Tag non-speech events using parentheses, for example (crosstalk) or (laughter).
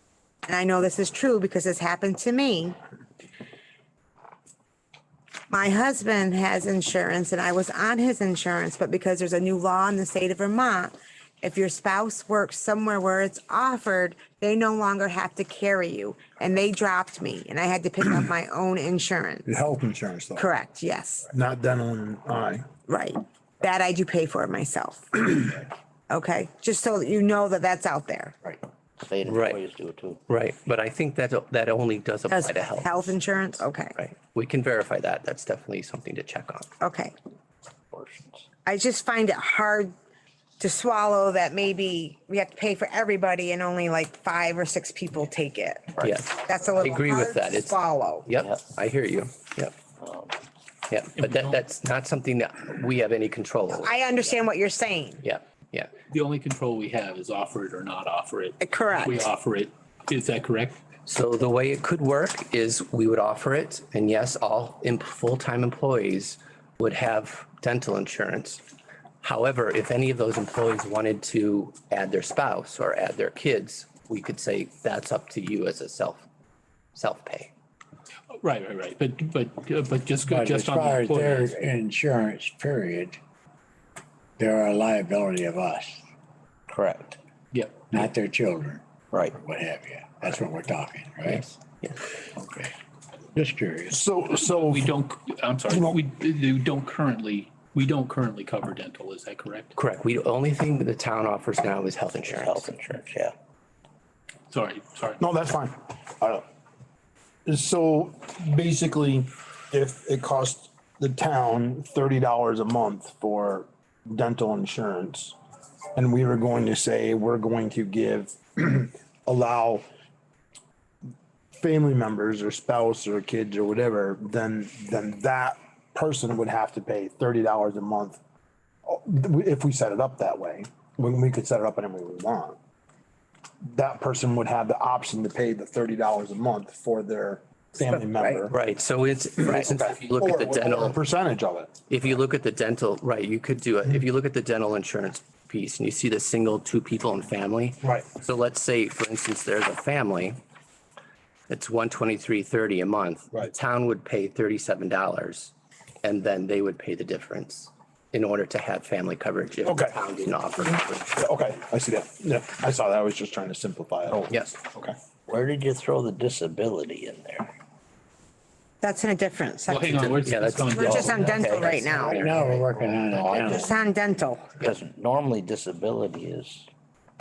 and I know this is true because this happened to me. My husband has insurance and I was on his insurance, but because there's a new law in the state of Vermont, if your spouse works somewhere where it's offered, they no longer have to carry you. And they dropped me and I had to pick up my own insurance. The health insurance though, Correct, yes, not dental and uh, eye. right. That I do pay for myself. (clears throat) Okay, just so that you know that that's out there. Right. State Right. employees do it too. Right, but I think that, that only does apply Does to health. health insurance? Okay, Right, we can verify that. That's definitely something to check on. okay. portions. I just find it hard to swallow that maybe we have to pay for everybody and only like five or six people take it. Yes. That's a little agree with hard that. to It's- swallow. Yep, Yep. Um, I hear you. Yep. Yeah, but that, that's not something that we have any control over. I understand what you're saying. Yeah, yeah. The only control we have is offer it or not offer it. Correct. We offer it. Is that correct? So the way it could work is we would offer it and yes, all em- full-time employees would have dental insurance. However, if any of those employees wanted to add their spouse or add their kids, we could say that's up to you as a self, self-pay. Right, right, right. But, but, uh, but just, go- But as just on the far as their employees. insurance period, they're a liability of us, Correct, Yep. not their children, right. what have you. That's what we're talking, right? Yes. Okay. Just curious. So, so We don't, I'm sorry, we, we don't currently, we don't currently cover dental, is that correct? Correct. We, the only thing that the town offers now is health Health insurance. insurance, yeah. Sorry, sorry. No, that's fine. Uh, So basically, if it costs the town thirty dollars a month for dental insurance, and we were going to say, we're going to give, (clears throat) allow family members or spouse or kids or whatever, then, then that person would have to pay thirty dollars a month oh, if we set it up that way, when we could set it up any way we want that person would have the option to pay the thirty dollars a month for their family member. Right, so it's, for instance, if you look at the Or whatever dental. Percentage of it. If you look at the dental, right, you could do it. If you look at the dental insurance piece and you see the single two people and family. Right. So let's say, for instance, there's a family. It's one twenty-three thirty a month. The Right. Town would pay thirty-seven dollars and then they would pay the difference in order to have family coverage. if the Okay. Town didn't offer. coverage. Yeah, Okay, I see that. Yeah, I saw that. I was just trying to simplify it. Oh, Yes, Okay. Where did you throw the disability in there? That's in a different Well, hang section. on, we're Yeah, just that's- on We're just dental. on dental right Right now. now, we're working on it I now. Just on dental. Because normally disability is